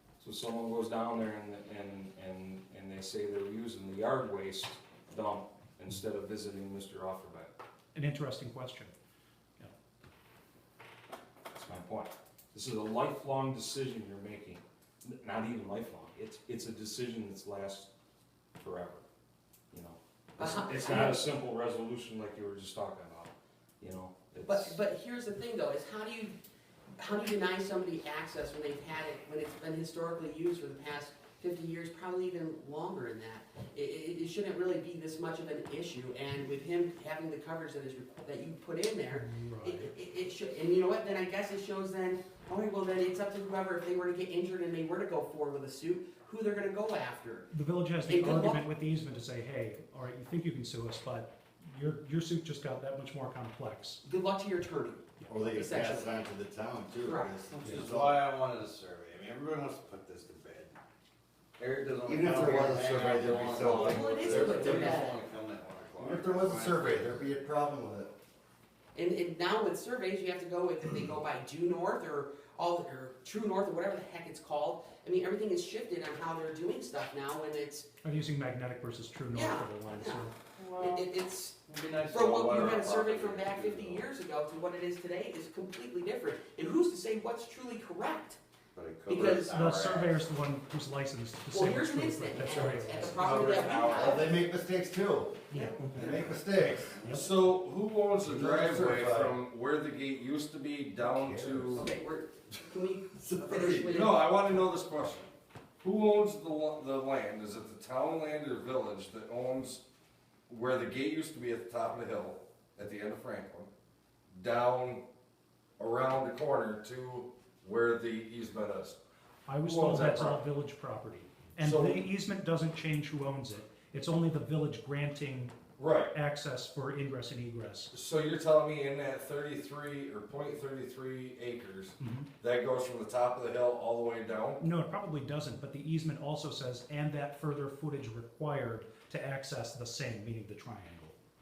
So someone goes down there and, and, and, and they say they're using the yard waste dump instead of visiting Mr. Offerback. An interesting question. That's my point. This is a lifelong decision you're making. N- Not even lifelong. It's, it's a decision that's lasts forever, you know? It's, Uh-huh. it's not a simple resolution like you were just talking about, you know? But, It's- but here's the thing though, is how do you, how do you deny somebody access when they've had it, when it's been historically used for the past fifty years, probably even longer than that? It, it, it shouldn't really be this much of an issue, and with him having the coverage that is, that you put in there, it, Right. it- it, it should, and you know what, then I guess it shows then, all right, well then it's up to whoever, if they were to get injured and they were to go forward with a suit, who they're gonna go after. The village has Hey, the good luck. argument with the easement to say, hey, all right, you think you can sue us, but your, your suit just got that much more complex. Good luck to your attorney. Or they could pass it Essentially. on to the town too. Right. because Which it's is all- why I wanted a survey, I mean, everyone wants to put this to bed. Eric doesn't. Even if wanna there come was a hang survey, out there'd till be one something. o'clock. Well, it is There- put to there is bed. one come at one o'clock. If there was a Fine. survey, there'd be a problem with it. And, and now with surveys, you have to go with, if they go by due north or all, or true north or whatever the heck it's called. I mean, everything is shifted on how they're doing stuff now and it's, I'm using magnetic versus true north Yeah, for the line, yeah. so. it, it- it's, It'd be nice to from know what you our had a survey property from is, back you fifty know. years ago to what it is today is completely different. And who's to say what's truly correct? But it Because covers The our ass. surveyor's the one who's licensed to say Well, here's what's an true. incident, That's at right. at the property that we Well, have. they make mistakes too. Yeah. They make mistakes. So who owns the Not driveway certified. from where the gate used to be down to? Okay, we're, can we finish with? No, I wanna know this question. Who owns the, lo- the land? Is it the town land or village that owns where the gate used to be at the top of the hill, at the end of Franklin? Down around the corner to where the easement is? I was Who told owns that that's all property? village property. And So- the easement doesn't change who owns it. It's only the village granting Right, access for ingress and egress. So you're telling me in that thirty-three or point thirty-three acres, Mhm. that goes from the top of the hill all the way down? No, it probably doesn't, but the easement also says, and that further footage required to access the same, meaning the triangle.